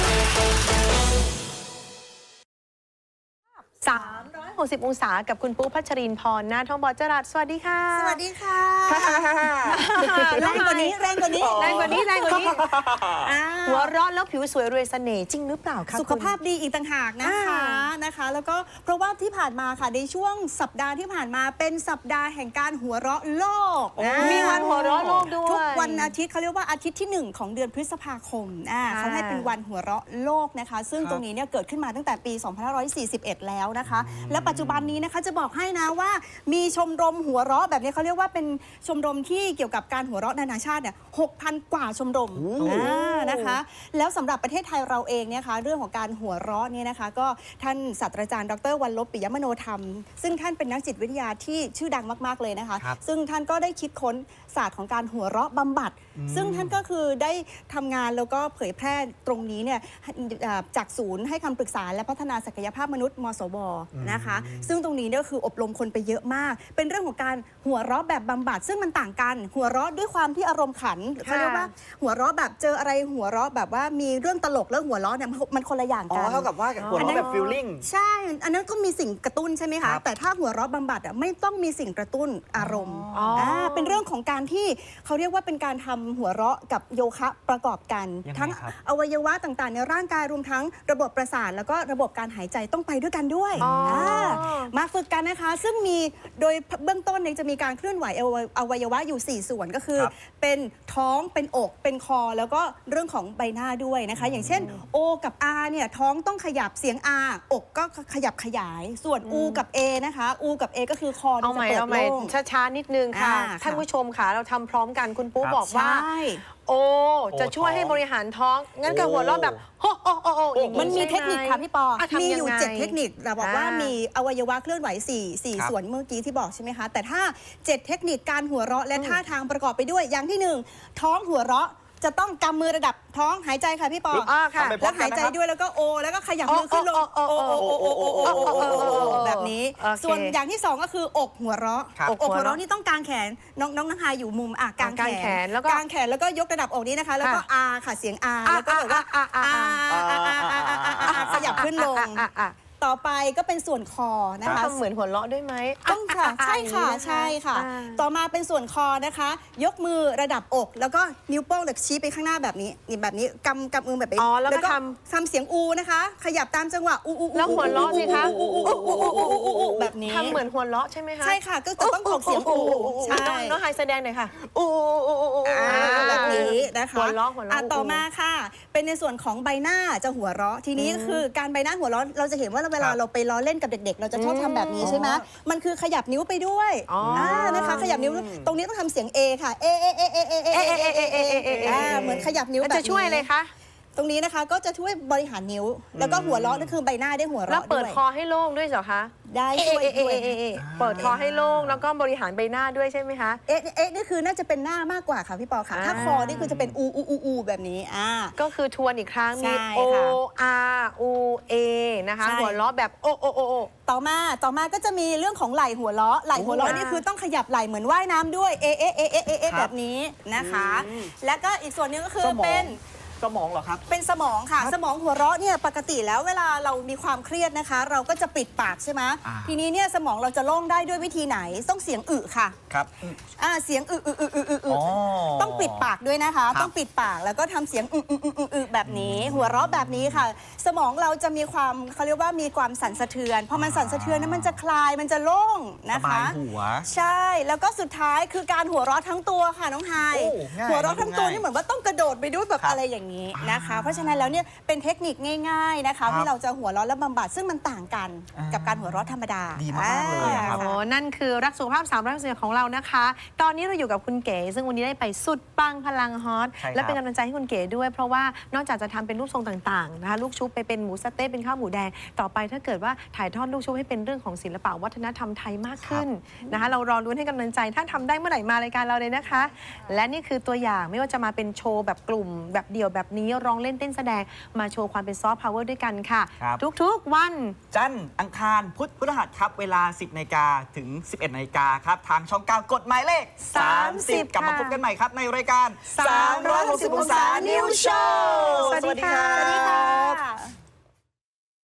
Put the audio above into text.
สาม 360 องศากับคุณปูพัชรินทร์พรนาทองบอจรัสสวัสดีค่ะ สวัสดีค่ะแรงกว่านี้แรงกว่านี้แรงกว่านี้แรงกว่านี้อ่าหัวเร้อนแล้วผิวสวยรวยเสน่ห์จริงหรือเปล่าคะสุขภาพดีอีกต่างหากนะคะอ่านะคะ แล้วก็เพราะว่าที่ผ่านมาค่ะในช่วงสัปดาห์ที่ผ่านมาเป็นสัปดาห์แห่งการหัวเราะโลกโอ้อ่ามีวันหัวเราะโลกด้วยทุกวันอาทิตย์เขาเรียกว่าอาทิตย์ที่ 1 ของเดือนพฤษภาคมอ่าค่ะเขาให้เป็นวันหัวเราะโลกนะคะ ซึ่งครับตรงนี้เนี่ยเกิดขึ้นมาตั้งแต่ปี 2541 แล้วนะคะ และปัจจุบันนี้นะคะจะบอกให้นะว่ามีชมรมหัวเราะแบบนี้เขาเรียกว่าเป็นชมรมที่เกี่ยวกับการหัวเราะนานาชาติเนี่ย6,000กว่าชมรมอ่านะคะ แล้วสำหรับประเทศไทยเราเองเนี่ยคะเรื่องของการหัวเราะเนี่ยนะคะ ก็ท่านศาสตราจารย์ ดรวันลบปิยมโนธรรม ซึ่งท่านเป็นนักจิตวิทยาที่ชื่อดังมาก ๆเลยนะคะครับซึ่งท่านก็ได้คิดค้นศาสตร์ของการหัวเราะบำบัด ซึ่งท่านก็คือได้ทำงานแล้วก็เผยแพร่ตรงนี้เนี่ยอ่าจากศูนย์ให้คำปรึกษาและพัฒนาศักยภาพมนุษย์มสวนะคะซึ่งตรงนี้เนี่ยก็คืออบรมคนไปเยอะมาก เป็นเรื่องของการหัวเราะแบบบำบัด ซึ่งมันต่างกัน หัวเราะด้วยความที่อารมณ์ขันเขาเรียกว่าหัวเราะแบบเจออะไรหัวเราะแบบว่ามีเรื่องตลกแล้วหัวเราะเนี่ยมันมันคนละอย่างอ๋กัอนเท่ากับว่าหัวเราะแบบฟิลลิ่ง ใช่ อันนั้นก็มีสิ่งกระตุ้นใช่ไหมครัคะบแต่ถ้าหัวเราะบำบัดอะไม่ต้องมีสิ่งกระตุ้นอารมณ์อ๋ออ่าเป็นเรื่องของการที่เขาเรียกว่าเป็นการทำหัวเราะกับโยคะประกอบกัน ยังไงทั้งครับ อวัยวะต่างๆ ในร่างกายรวมทั้งระบบประสาทแล้วก็ระบบการหายใจต้องไปด้วยกันด้วยอ๋ออ่ามาฝึกกันนะคะ ซึ่งมีโดยเบื้องต้นเนี่ยจะมีการเคลื่อนไหวอวัยอวัยวะอยู่ 4 ส่วนก็คือ ครับเป็นท้องเป็นอกเป็นคอ แล้วก็เรื่องของใบหน้าด้วยนะคะ อย่างเช่น O กับ R เนี่ยท้องต้องขยับเสียง R อกก็ขยับขยาย ส่วน U กับ A นะคะ U กับ A ก็คือคอเอาจะใหม่เปิดเอาใหม่โล่ง ช้าๆนิดนึงค่ะ อ่าท่านค่ะผู้ชมค่ะ เราทำพร้อมกันคุณปูครับ บอกว่า ใช่ โอจะช่วยให้บริหารท้อง งั้นก็โอ้หัวเราะแบบโฮโอโอโออย่างมันมีใช่ไห เทคนิคค่ะพี่ปอ อะทำมียังอยู่ไง7เทคนิคเราบอกว่าอ่ามีมีอวัยวะเคลื่อนไหว4 4ครับส่วนเมื่อกี้ที่บอกใช่ไหมคะ แต่ถ้า 7 เทคนิคการหัวเราะและท่าทางประกอบไปด้วยอย่างที่ 1 ท้องหัวเราะ จะต้องกำมือระดับท้องหายใจค่ะพี่ปออาค่ะ แล้วหายใจด้วยแล้วก็โอ แล้วก็ขยับมือขึ้นลงโอโอโอโอโอโอโอแบบนี้ ส่วนอย่างที่สองก็คือ อกหัวเราะอกหัวเราะนี่ต้องกางแขนน้องน้องนังฮายอยู่มุมอะกางแขนแล้วก็กางแขนแล้วก็ยกระดับอกนี้นะคะ แล้วก็อาค่ะเสียงอาแล้วก็แบบว่าาอาอาอาอาอาขยับขึ้นลง ต่อไปก็เป็นส่วนคอนะต้องคะ ทำเหมือนหัวเราะด้วยไหมต้องค่ะ ใช่ค่ะอย่างนี้นใช่ค่ะ อ่า ต่อมาเป็นส่วนคอนะคะ ยกมือระดับอก แล้วก็นิ้วโป้งแบบชี้ไปข้างหน้าแบบนี้ นี่แบบนี้กำกำมือแบบนี้อ๋อแล้วก็ททำเสียงอูนะคะ ขยับตามจังหวะอูอูอูแล้วหัวเราะสิคะ อูอูอูอูอูอูอูอูแบบนี้ทำเหมือนหัวเราะใช่ไหมคะใช่ค่ะ ก็จะต้องออกเสียงอูใช่ น้องน้องไฮแสดงหน่อยค่ะอ่าแบบนี้นะคะหัวเราะหัวเราะอ่ต่อมาค่ะ เป็นในส่วนของใบหน้าจะหัวเราะ ทีนี้ก็คือการใบหน้าหัวเราะเราจะเห็นว่าเวลาเราไปล้อเล่นกับเด็ก ๆ เราจะชอบทำแบบนี้ใช่ไหมมันคือขยับนิ้วไปด้วยอ๋ออ่านะคะ ขยับนิ้วตรงนี้ต้องทำเสียง A ค่ะ A A A A A A A A A A A A อ่าเหมือนขยับนิ้วแล้วแบบจะช่วยอะไรคะ ตรงนี้นะคะก็จะช่วยบริหารนิ้ว แล้วก็หัวเราะนั่นคือใบหน้าได้หัวแล้วเราะเปิดด้วยคอให้โล่งด้วยเหรอคะได้เอะช่วยเอะด้วย เอะเอะเอะเปิดคอให้โล่งแล้วก็บริหารใบหน้าด้วยใช่ไหมคะ เอ๊ะเอ๊ะนี่คือน่าจะเป็นหน้ามากกว่าค่ะพี่ปอค่ะ ถ้าอ่า คอนี่คือจะเป็นอูอูอูอูแบบนี้อ่า ก็คือทวนอีกครั้งใช่มี O ค่ะ R U A นะคะ ใช่ หัวเราะแบบโอโอโอโอ ต่อมาต่อมาก็จะมีเรื่องของไหล่หัวเราะไหล่หัวเราะโอ้นี่คือต้องขยับไหล่เหมือนว่ายน้ำด้วยเอะเอะเอะเอะเอะเอะครับแบบนี้นะคะ แล้วก็อีกส่วนหนึงก็คือสมอง เป็น สมองเหรอครับ เป็นสมองค่ะ สมองหัวเราะเนี่ยปกติแล้วเวลาเรามีความเครียดนะคะ เราก็จะปิดปากใช่ไหมอ่า ทีนี้เนี่ยสมองเราจะโล่งได้ด้วยวิธีไหนต้องเสียงอึค่ะครับอ่าเสียงอึอึอึอึอึอึอ๋อต้องปิดปากด้วยนะคะ ครับต้องปิดปากแล้วก็ทำเสียงอึอึอึอึอึแบบนี้ หัวเราะแบบนี้ค่ะ สมองเราจะมีความเขาเรียกว่ามีความสั่นสะเทือนพอมันสั่นสะเทือนนั้นมันจะคลายมันจะโล่งสนะบาคะ ยหัวใช่แล้วก็สุดท้ายคือการหัวเราะทั้งตัวค่ะน้องไฮโอ้ง่ายหัวเราะทั้งตัวง่ายนี่เหมือนว่าต้องกระโดดไปด้วยแบบครับ อะไรอย่างนี้นะคะ เพราะฉะนั้นแล้วเนี่ยเป็นเทคนิคง่าย ๆนะคะครับที่เราจะหัวเราะและบำบัดซึ่งมันต่างกันอ่ากักับการหัวเราะธรรมดาดีมากๆเลยอะครับ โอ้นั่นคือรักสุขภาพ360ของเรานะคะ ตอนนี้เราอยู่กับคุณเก๋ ซึ่งวันนี้ได้ไปสุดปังพลังฮอต ใช่ครับ และเป็นกำลังใจให้คุณเก๋ด้วย เพราะว่านอกจากจะทำเป็นรูปทรงต่างๆนะคะ ลูกชุบไปเป็นหมูสะเต๊ะเป็นข้าวหมูแดง ต่อไปถ้าเกิดว่าถ่ายทอดลูกชุบให้เป็นเรื่องของศิลปะวัฒนธรรมไทยมากขึ้นนะคะ เรารอรุ้นให้กำลังใจ ถ้าทำได้เมื่อไหร่มารายการเราเลยนะคะ และนี่คือตัวอย่างไม่ว่าจะมาเป็นโชว์แบบกลุ่มแบบเดี่ยวแบบนี้ร้องเล่นเต้นแสดงมาโชว์ความเป็นซอฟต์พาวเวอร์ด้วยกันค่ะคทุกๆวัน จันทร์อังคารพุธพฤหัสครับ เวลา 10นาฬิกาถึง 11นาฬิกาครับ ทางช่องดาวกดหมายเลข 30 30กลับมาพบกันใหม่ครับ ในรายการ 360 องศา New Show สวัสดีค่ะ สวัสดีค่